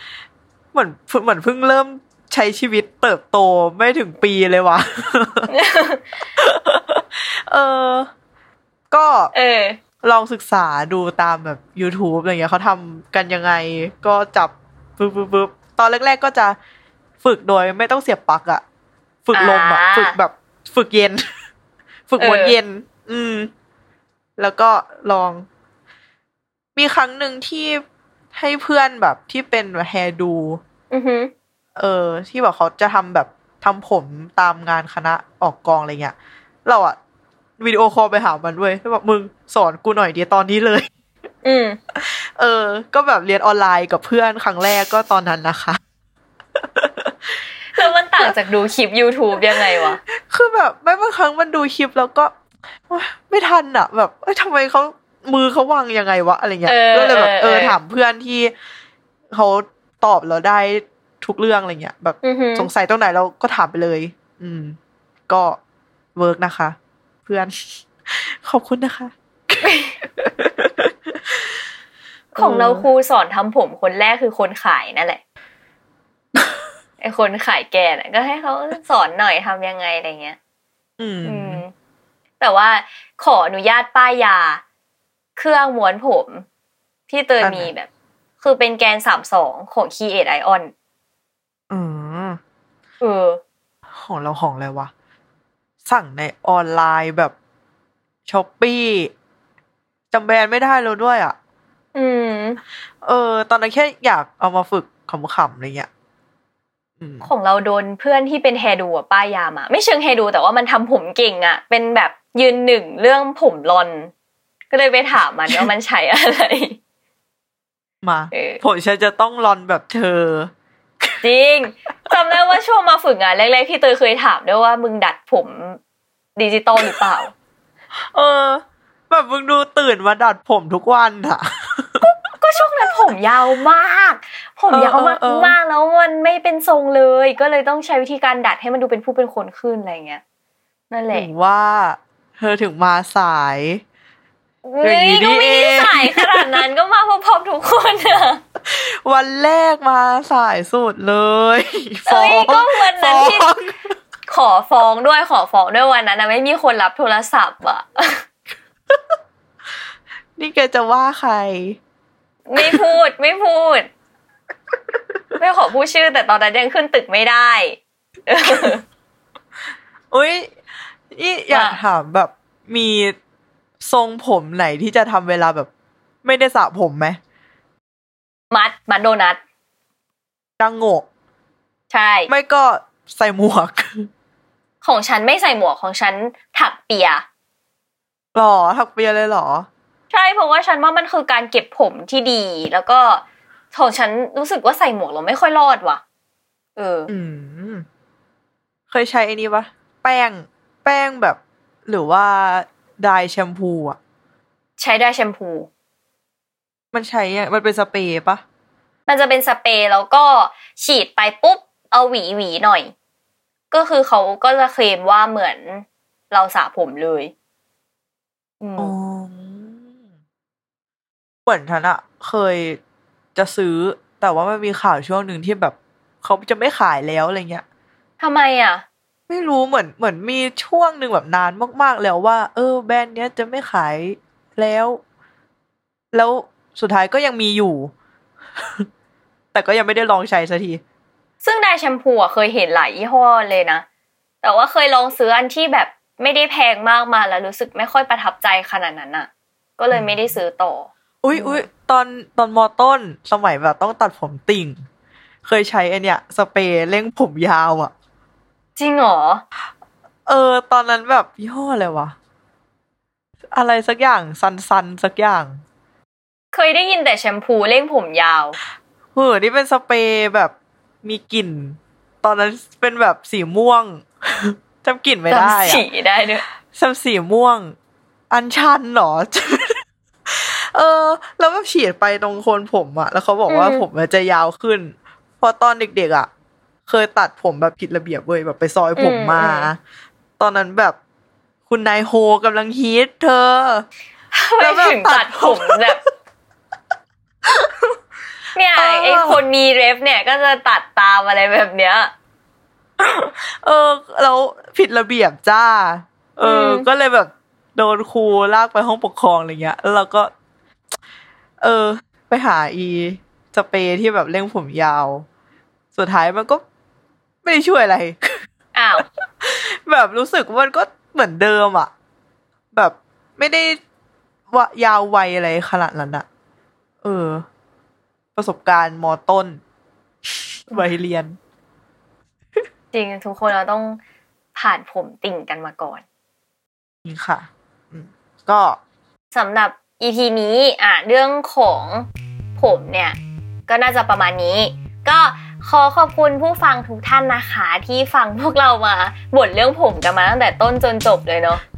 เหมือนเหมือนเพิ่งเริ่มใช้ชีวิตเติบโตไม่ถึงปีเล ยวะ เออ ก็ เออ ลองศึกษาดูตามแบบ YouTube อะไรเงี้ยเขาทำกันยังไง ก็จับปึ๊บปึ๊บปึ๊บตอนแรก ๆ ก็จะฝึกโดยไม่ต้องเสียบปลั๊กอะฝึกลมอะ อ่า ฝึกแบบ ฝึกเย็น ฝึก เออ วนเย็น อืม แล้วก็ลอง มีครั้งหนึ่งที่ให้เพื่อนแบบที่เป็นแฮดู อือหือ เออ ที่แบบเขาจะทำแบบทำผมตามงานคณะออกกองอะไรเงี้ยเราอะวิดีโอคอลไปหามันเว้ยแล้วแบบมึงสอนกูหน่อยดีตอนนี้เลย อืม เออ ก็แบบเรียนออนไลน์กับเพื่อนครั้งแรกก็ตอนนั้นนะคะ แล้วมันต่างจากดูคลิป YouTube ยังไงวะ คือแบบไม่บางครั้งมันดูคลิปแล้วก็โอ๊ยไม่ทันอะแบบเอ้ยทำไมเขามือเขาวางยังไงวะอะไรเงี้ย เออ ก็เลยแบบ เอ เอ อ อ เออ ถามเพื่อนที่เขาตอบเราได้ทุกเรื่องอะไรเงี้ยแบบ อือหือ สงสัยตรงไหนเราก็ถามไปเลย อืม ก็เวิร์กนะคะ เพื่อน ขอบคุณนะคะ ของเราครูสอนทำผมคนแรกคือคนขายนั่นแห ละ ไอคนขายแกน่ะ ก็ให้เขาสอนหน่อยทำยังไงอะไรเงี้ย อืม อืม แต่ว่าขออนุญาตป้ายยา เครื่องม้วนผม ที่เตย อันไหน มีแบบ คือเป็นแกนสามสองของ Create Ion อืม เออ ของเราของอะไรวะ สั่งในออนไลน์แบบช้อปปี้จำแบรนด์ไม่ได้แล้วด้วยอ่ะ อืม เออ ตอนนั้นแค่อยากเอามาฝึกขำๆอะไรเงี้ยอืม ของเราโดนเพื่อนที่เป็นแฮดูอะป้ายยามา ไม่เชิงแฮดูแต่ว่ามันทำผมเก่งอะเป็นแบบยืนหนึ่งเรื่องผมรอน ก็เลยไปถามมัน ว่ามันใช้อะไร มา เออ ผมฉันจะต้องรอนแบบเธอ จริงจำได้ว่าช่วงมาฝึกงานแรกๆพี่เตยเคยถามด้วยว่ามึงดัดผมดิจิตอลหรือเปล่า เออ แบบมึงดูตื่นมาดัดผมทุกวันอ่ะ ก็ช่วงนั้นผมยาวมาก ผมยาวมาก เออเออเออ มากแล้วมันไม่เป็นทรงเลย ก็เลยต้องใช้วิธีการดัดให้มันดูเป็นผู้เป็นคนขึ้นอะไรเงี้ยนั่นแหละถึงว่าเธอถึงมาสาย อย่างนี้ นี่ก็ไม่ นี่ ได้ เอง สายขนาดนั้นก็มาพร้อมๆทุกคนอะ วันแรกมาสายสุดเลย เอ้ยก็วันนั้ฟ้น อง ที่ขอฟ้องด้วยขอฟ้องด้วยวันนั้นนะไม่มีคนรับโทรศัพท์อ่ะ นี่แกจะว่าใคร ไม่พูดไม่พูด ไม่ขอพูดชื่อ แต่ตอนนั้นยังขึ้นตึกไม่ได้ อุ้ยนี่อยาก ว่า ถามแบบมีทรงผมไหนที่จะทำเวลาแบบ ไม่ได้สระผมไหม มัดมัดโดนัท ดังโงก ใช่ ไม่ก็ใส่หมวก ของฉันไม่ใส่หมวกของฉันถักเปีย หรอถักเปียเลยหรอ ใช่เพราะว่าฉันว่ามันคือการเก็บผมที่ดี แล้วก็ของฉันรู้สึกว่าใส่หมวกเราไม่ค่อยรอดว่ะ เออ อืม เคยใช้ไอ้นี่ปะแป้ง แป้งแบบ หรือว่าดายแชมพูอ่ะ ใช้ได้แชมพู มันใช้ยังมันเป็นสเปรย์ปะ มันจะเป็นสเปรย์แล้วก็ฉีดไปปุ๊บ เอาหวีหวีหน่อย ก็คือเขาก็จะเคลมว่าเหมือนเราสระผมเลยอืม อ๋อเหมือนฉันอะเคยจะซื้อ แต่ว่ามันมีข่าวช่วงหนึ่งที่แบบเขาจะไม่ขายแล้วอะไรเงี้ย ทำไมอ่ะ ไม่รู้เหมือนเหมือนมีช่วงหนึ่งแบบนานมาก ๆ แล้วว่า เออ แบรนด์เนี้ยจะไม่ขายแล้ว แล้วสุดท้ายก็ยังมีอยู่ แต่ก็ยังไม่ได้ลองใช้สักที ซึ่งได้แชมพูอ่ะเคยเห็นหลายยี่ห้อเลยนะ แต่ว่าเคยลองซื้ออันที่แบบไม่ได้แพงมากมาแล้วรู้สึกไม่ค่อยประทับใจขนาดนั้นอ่ะ ก็เลยไม่ได้ซื้อต่อ อุ้ย อืม อุ้ยตอนตอนมอต้นสมัยแบบต้องตัดผมติ่ง เคยใช้ไอเนี้ยสเปรย์เร่งผมยาวอะ จริงเหรอ เออ ตอนนั้นแบบยี่ห้ออะไรวะ อะไรสักอย่างซันซันๆสักอย่าง เคยได้ยินแต่แชมพูเร่งผมยาว เออนี่เป็นสเปรย์แบบมีกลิ่น ตอนนั้นเป็นแบบสีม่วง จำกลิ่นไม่ได้ จำ อะ สีได้ด้วย จำสีม่วง อันชันเหรอ เออ แล้วแบบฉีดไปตรงโคนผมอะแล้วเขาบอกว่าผมมันจะยาวขึ้น พอตอนเด็กๆอะ เคยตัดผมแบบผิดระเบียบเว้ยแบบไปซอยผม อืม มา อืม ตอนนั้นแบบคุณนายโฮกำลังฮิตเธอ แล้ ไม่ วแบบ ถึงตัดผมแบบ เนี่ย เออ ไอคนมีเรฟเนี่ยก็จะตัดตามอะไรแบบเนี้ย เออแล้วผิดระเบียบจ้า เอออ ม ก็เลยแบบโดนครูลากไปห้องปกครองอะไรเงี้ย แล้วเราก็ เออ ไปหาอีสเปรย์ที่แบบเล่งผมยาว สุดท้ายมันก็ไม่ได้ช่วยอะไร อ้าว แบบรู้สึกว่ามันก็เหมือนเดิมอะแบบไม่ได้ว่ายาววัยอะไรขนาดนั้นอะเออ ประสบการณ์มอต้นวัยเรียน จริงทุกคนเราต้องผ่านผมติ่งกันมาก่อน นี่ค่ะ อืมก็ สำหรับ EP นี้อ่ะเรื่องของผมเนี่ย ก็น่าจะประมาณนี้ ก็ขอขอบคุณผู้ฟังทุกท่านนะคะ ที่ฟังพวกเรามาบ่นเรื่องผมกันมาตั้งแต่ต้นจนจบเลยเนาะ